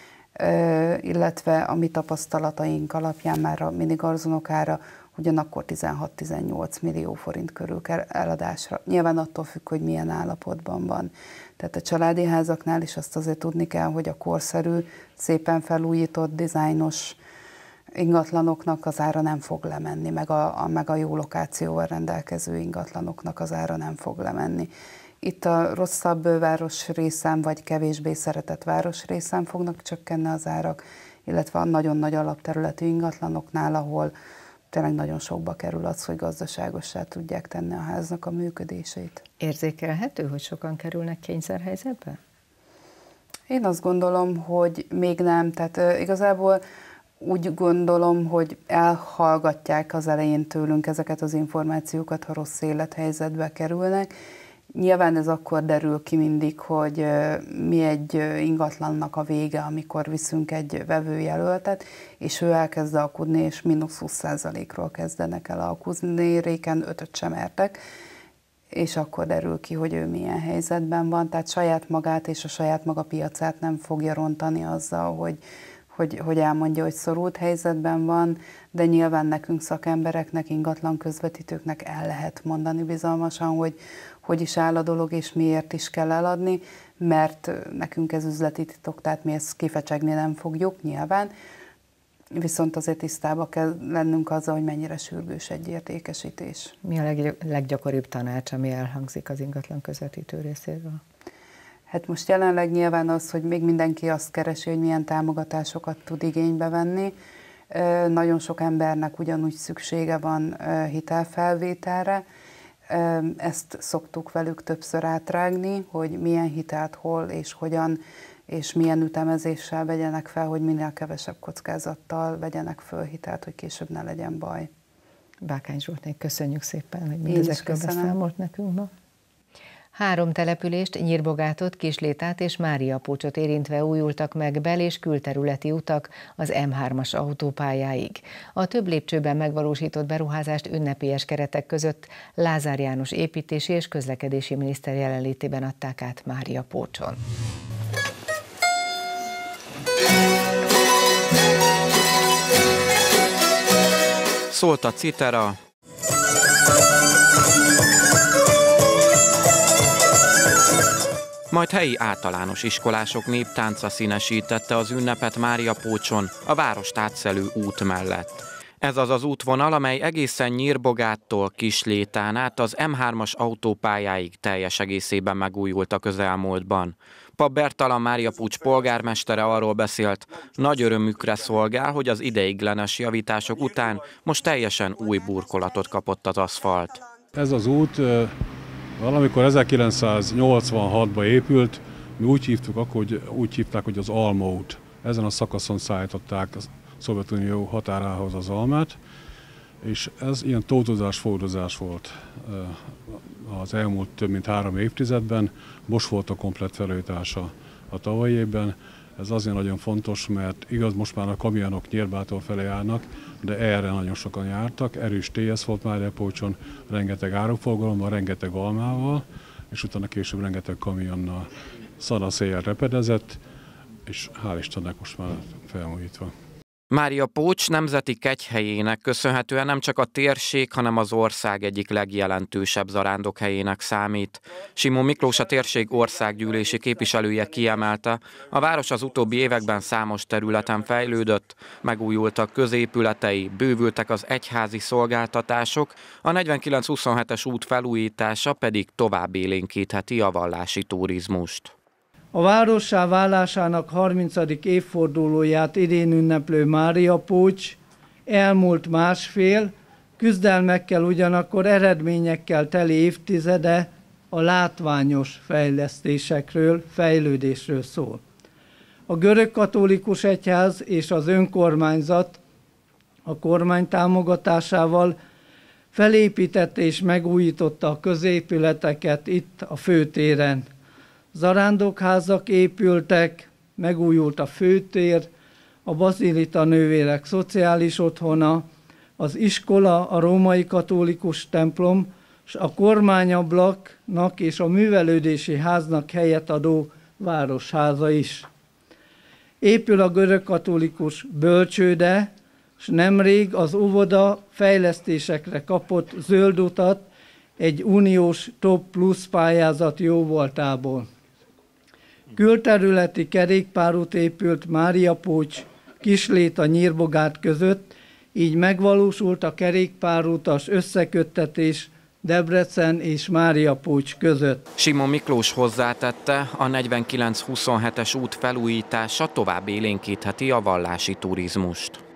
illetve a mi tapasztalataink alapján már a minigarzonokára ugyanakkor 16-18 millió forint körül kell eladásra. Nyilván attól függ, hogy milyen állapotban van. Tehát a családi házaknál is azt azért tudni kell, hogy a korszerű, szépen felújított, dizájnos ingatlanoknak az ára nem fog lemenni, meg a, a, meg a jó lokációval rendelkező ingatlanoknak az ára nem fog lemenni. Itt a rosszabb városrészen, vagy kevésbé szeretett városrészen fognak csökkenni az árak, illetve a nagyon nagy alapterületű ingatlanoknál, ahol tényleg nagyon sokba kerül az, hogy gazdaságossá tudják tenni a háznak a működését. Érzékelhető, hogy sokan kerülnek kényszerhelyzetbe? Én azt gondolom, hogy még nem. Tehát igazából úgy gondolom, hogy elhallgatják az elején tőlünk ezeket az információkat, ha rossz élethelyzetbe kerülnek. Nyilván ez akkor derül ki mindig, hogy mi egy ingatlannak a vége, amikor viszünk egy vevőjelöltet, és ő elkezd alkudni, és mínusz 20%-ról kezdenek el alkuzni, réken ötöt sem értek, és akkor derül ki, hogy ő milyen helyzetben van, tehát saját magát és a saját maga piacát nem fogja rontani azzal, hogy, hogy, hogy elmondja, hogy szorult helyzetben van, de nyilván nekünk szakembereknek, ingatlan közvetítőknek el lehet mondani bizalmasan, hogy hogy is áll a dolog, és miért is kell eladni, mert nekünk ez üzleti titok, tehát mi ezt kifecsegni nem fogjuk nyilván, viszont azért tisztába kell lennünk azzal, hogy mennyire sürgős egy értékesítés. Mi a leggyakoribb tanács, ami elhangzik az ingatlan közvetítő részéről? Hát most jelenleg nyilván az, hogy még mindenki azt keresi, hogy milyen támogatásokat tud igénybe venni. Nagyon sok embernek ugyanúgy szüksége van hitelfelvételre. Ezt szoktuk velük többször átrágni, hogy milyen hitelt hol és hogyan és milyen ütemezéssel vegyenek fel, hogy minél kevesebb kockázattal vegyenek föl hitelt, hogy később ne legyen baj. Bákány Zsoltnék, köszönjük szépen, hogy mindezekről beszámolt nekünk ma. Három települést, Nyírbogátot, Kislétát és Máriapócsot érintve újultak meg bel- és külterületi utak az M3-as autópályáig. A több lépcsőben megvalósított beruházást ünnepélyes keretek között Lázár János építési és közlekedési miniszter jelenlétében adták át Máriapócson. Szólt a citera, majd helyi általános iskolások néptánca színesítette az ünnepet Mária Pócson, a várost átszelő út mellett. Ez az az útvonal, amely egészen Nyírbogától Kislétán át az M3-as autópályáig teljes egészében megújult a közelmúltban. Pap Bertala Mária Pucs polgármestere arról beszélt, nagy örömükre szolgál, hogy az ideiglenes javítások után most teljesen új burkolatot kapott az aszfalt. Ez az út Valamikor 1986-ban épült, mi úgy hívtuk akkor, hogy úgy hívták, hogy az Alma út. Ezen a szakaszon szállították a Szovjetunió határához az almát, és ez ilyen tótozás, fordozás volt az elmúlt több mint három évtizedben. Most volt a komplet felújítása a tavalyi évben, ez azért nagyon fontos, mert igaz, most már a kamionok Nyírbától felé járnak, de erre nagyon sokan jártak. Erős TS volt már Repócson, rengeteg áruforgalommal, rengeteg almával, és utána később rengeteg kamionnal szanaszéjjel repedezett, és hál' Istennek most már felmújítva. Mária Pócs nemzeti kegyhelyének köszönhetően nem csak a térség, hanem az ország egyik legjelentősebb zarándokhelyének számít. Simó Miklós a térség országgyűlési képviselője kiemelte, a város az utóbbi években számos területen fejlődött, megújultak középületei, bővültek az egyházi szolgáltatások, a 49-27-es út felújítása pedig tovább élénkítheti a vallási turizmust. A várossá válásának 30. évfordulóját idén ünneplő Mária Pócs elmúlt másfél, küzdelmekkel ugyanakkor eredményekkel teli évtizede a látványos fejlesztésekről, fejlődésről szól. A görög katolikus egyház és az önkormányzat a kormány támogatásával felépítette és megújította a középületeket itt a főtéren, zarándokházak épültek, megújult a főtér, a bazilita nővérek szociális otthona, az iskola, a római katolikus templom, és a kormányablaknak és a művelődési háznak helyet adó városháza is. Épül a görög-katolikus bölcsőde, és nemrég az óvoda fejlesztésekre kapott zöld utat egy uniós top plusz pályázat jóvoltából. Külterületi kerékpárút épült Mária Pócs Kislét a Nyírbogát között, így megvalósult a kerékpárutas összeköttetés Debrecen és Mária Pócs között. Simon Miklós hozzátette, a 49-27-es út felújítása tovább élénkítheti a vallási turizmust.